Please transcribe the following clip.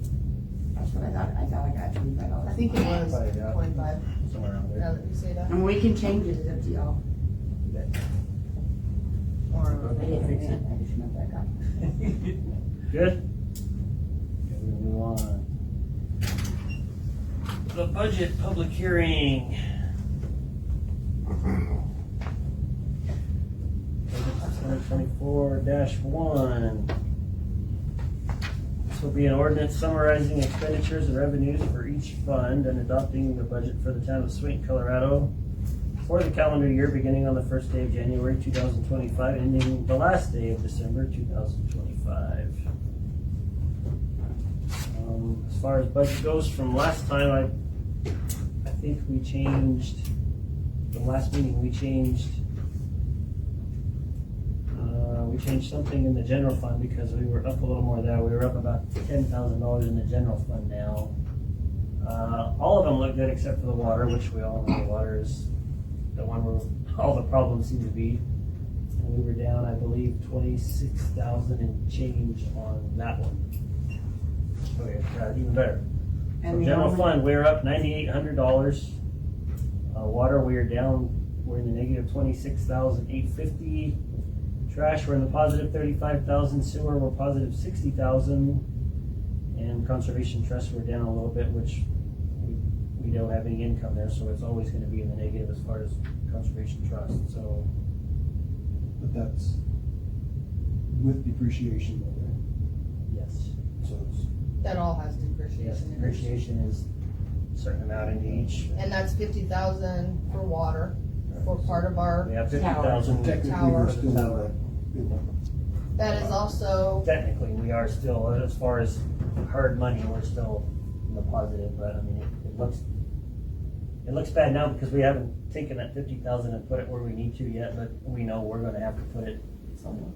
That's what I thought, I thought I got twenty-five I dollars. think it was Probably, yeah. twenty-five, Somewhere around now there. that you say that. And we can change it, it's up to y'all. Or, Okay, fix it. I just remember I got. Good? Okay, we're gonna move on. The budget public hearing. Twenty-four dash one. This will be an ordinance summarizing expenditures and revenues for each fund and adopting the budget for the town of Swain, Colorado for the calendar year beginning on the first day of January two thousand twenty-five, ending the last day of December two thousand twenty-five. Um, as far as budget goes, from last time, I, I think we changed, the last meeting, we changed, uh, we changed something in the general fund because we were up a little more there. We were up about ten thousand dollars in the general fund now. Uh, all of them look good except for the water, which we all know the water is the one where all the problems seem to be. And we were down, I believe, twenty-six thousand and change on that one. Okay, uh, even better. And From the general only- fund, we're up ninety-eight hundred dollars. Uh, water, we are down, we're in the negative twenty-six thousand eight fifty. Trash, we're in the positive thirty-five thousand. Sewer, we're positive sixty thousand. And conservation trust, we're down a little bit, which we, we don't have any income there, so it's always gonna be in the negative as far as conservation trust, so. But that's with depreciation though, right? Yes. So it's, that all has Yes, depreciation in it. depreciation is a certain amount into each. And that's fifty thousand for water, for part of our, We have fifty so thousand. technically, Tower. we're still in the, in the that is also, technically, we are still, as far as hard money, we're still in the positive, but I mean, it, it looks, it looks bad now because we haven't taken that fifty thousand and put it where we need to yet, but we know we're gonna have to put it